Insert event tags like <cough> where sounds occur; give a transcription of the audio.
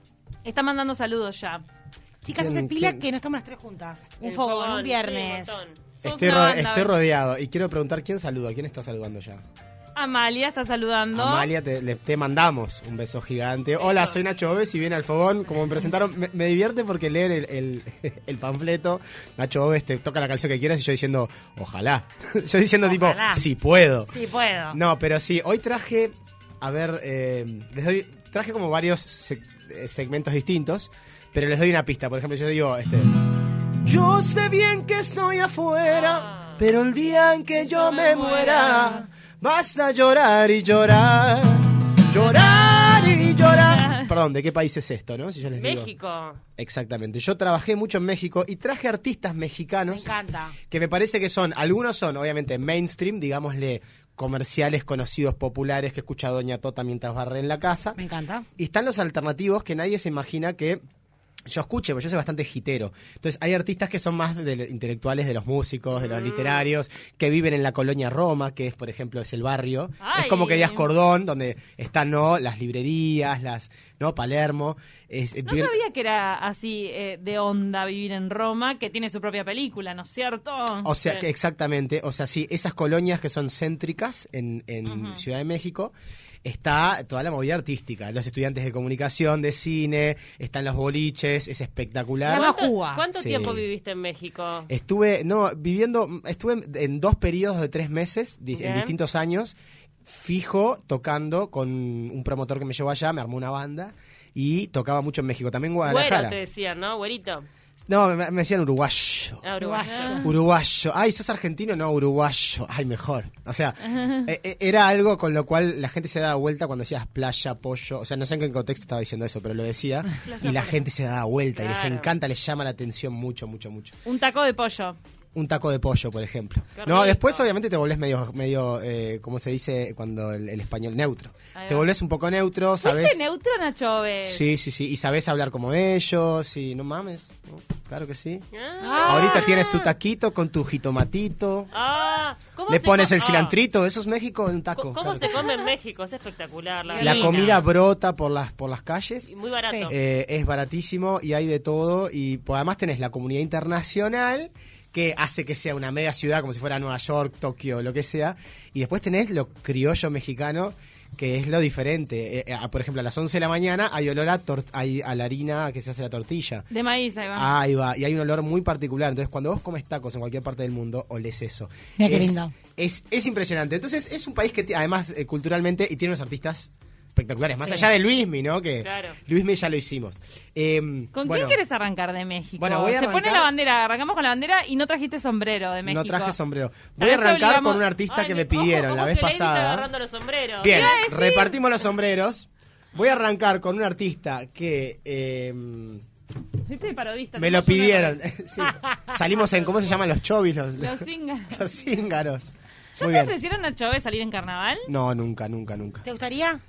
Está mandando saludos ya. Chicas, ¿Quién- hace pila quién? que no estamos las tres juntas. Un El fogón, un viernes. sí, un montón. Sos Estoy, una ro- banda, estoy ¿ves? rodeado y quiero preguntar quién saluda, quién está saludando ya. Amalia está saludando. Amalia, te, le- te mandamos un beso gigante. Hola, soy Nacho Oves y viene al fogón. Como me presentaron, me, me divierte porque leer el, el- <laughs> el panfleto, Nacho Oves te toca la canción que quieras y yo diciendo, ojalá. <laughs> yo diciendo Ojalá. tipo, si puedo. Sí, puedo. No, pero sí, hoy traje, a ver, eh, les doy, traje como varios seg- eh, segmentos distintos, pero les doy una pista. Por ejemplo, yo digo, este... Yo sé bien que estoy afuera, Ah. pero el día en que yo me muera, vas a llorar y llorar, llorar y llorar. <laughs> Perdón, ¿de qué país es esto, no? Si yo les digo. México. Exactamente. Yo trabajé mucho en México y traje artistas Me mexicanos encanta. que me parece que son, algunos son obviamente mainstream, digámosle comerciales conocidos, populares, que escucha Doña Tota mientras barre en la casa. Me encanta. Y están los alternativos que nadie se imagina que yo escuche, porque yo soy bastante gitero. Entonces hay artistas que son más de los intelectuales, de los músicos, de los literarios, que viven en la colonia Roma, que es, por ejemplo, es el barrio. Ay. Es como que Díaz Cordón, donde están, ¿no? Las librerías, las, ¿no? Palermo. Es, No sabía que era así eh, de onda vivir en Roma, que tiene su propia película, ¿no es cierto? O sea, que exactamente, o sea, sí, esas colonias que son céntricas en, en Ciudad de México, está toda la movida artística, los estudiantes de comunicación, de cine, están los boliches, es espectacular. La ¿Cuánto, cuánto Sí. tiempo viviste en México? Estuve, no, viviendo, estuve en- en dos periodos de tres meses, di- en distintos años, fijo, tocando con un promotor que me llevó allá, me armó una banda y tocaba mucho en México, también en Guadalajara. te decían, ¿no? Güerito. No, me, me decían uruguayo. Ah, uruguayo. Uruguayo. Ay, ¿sos argentino? No, uruguayo. Ay, mejor. O sea, eh, eh, era algo con lo cual la gente se daba vuelta cuando decías playa, pollo. O sea, no sé en qué contexto estaba diciendo eso, pero lo decía. y la gente se daba vuelta y les encanta, les llama la atención mucho, mucho, mucho. Un taco de pollo. Un taco de pollo, por ejemplo. No, después obviamente te volvés medio, medio eh, ¿cómo se dice cuando el, el español? Neutro. Te volvés un poco neutro, ¿sabes? ¿Fuiste neutro, Nacho Oves? Sí, sí, sí. Y sabés hablar como ellos y no mames. ¿no? Claro que sí. Ah. Ahorita tienes tu taquito con tu jitomatito. Ah, ¿cómo Le se pones el ah. cilantrito, eso es México en taco. Co- ¿Cómo claro se come en México? Es espectacular. La. La comida brota por las, por las calles. Y Muy barato. Sí. eh, es baratísimo y hay de todo. Y pues, además tenés la comunidad internacional que hace que sea una media ciudad como si fuera Nueva York, Tokio, lo que sea. Y después tenés lo criollo mexicano que es lo diferente. Eh, eh, por ejemplo, a las 11 de la mañana hay olor a, tor- hay- a la harina que se hace la tortilla. De maíz, ahí va. Ahí va, y hay un olor muy particular. Entonces, cuando vos comes tacos en cualquier parte del mundo, olés eso. Mira qué es, lindo. Es, es impresionante. Entonces, es un país que, además, eh, culturalmente, y tiene unos artistas espectaculares. Más Sí. allá de Luismi, ¿no? Que Claro. Luismi ya lo hicimos. Eh, ¿Con bueno, quién quieres arrancar de México? Bueno, voy a Se pone arrancar- la bandera, arrancamos con la bandera y no trajiste sombrero de México. No traje sombrero. Voy a arrancar obligamos- con un artista Ay, que me pidieron ojo, la vez pasada. agarrando los sombreros. Bien, a repartimos los sombreros. Voy a arrancar con un artista que eh, Fuiste de parodista. me lo pidieron. <laughs> Sí. Salimos en, ¿cómo se llaman los chovis? Los, Los cíngaros. los cíngaros. ¿Ya Muy te bien. ofrecieron Nacho Oves salir en carnaval? No, nunca, nunca, nunca. ¿Te gustaría?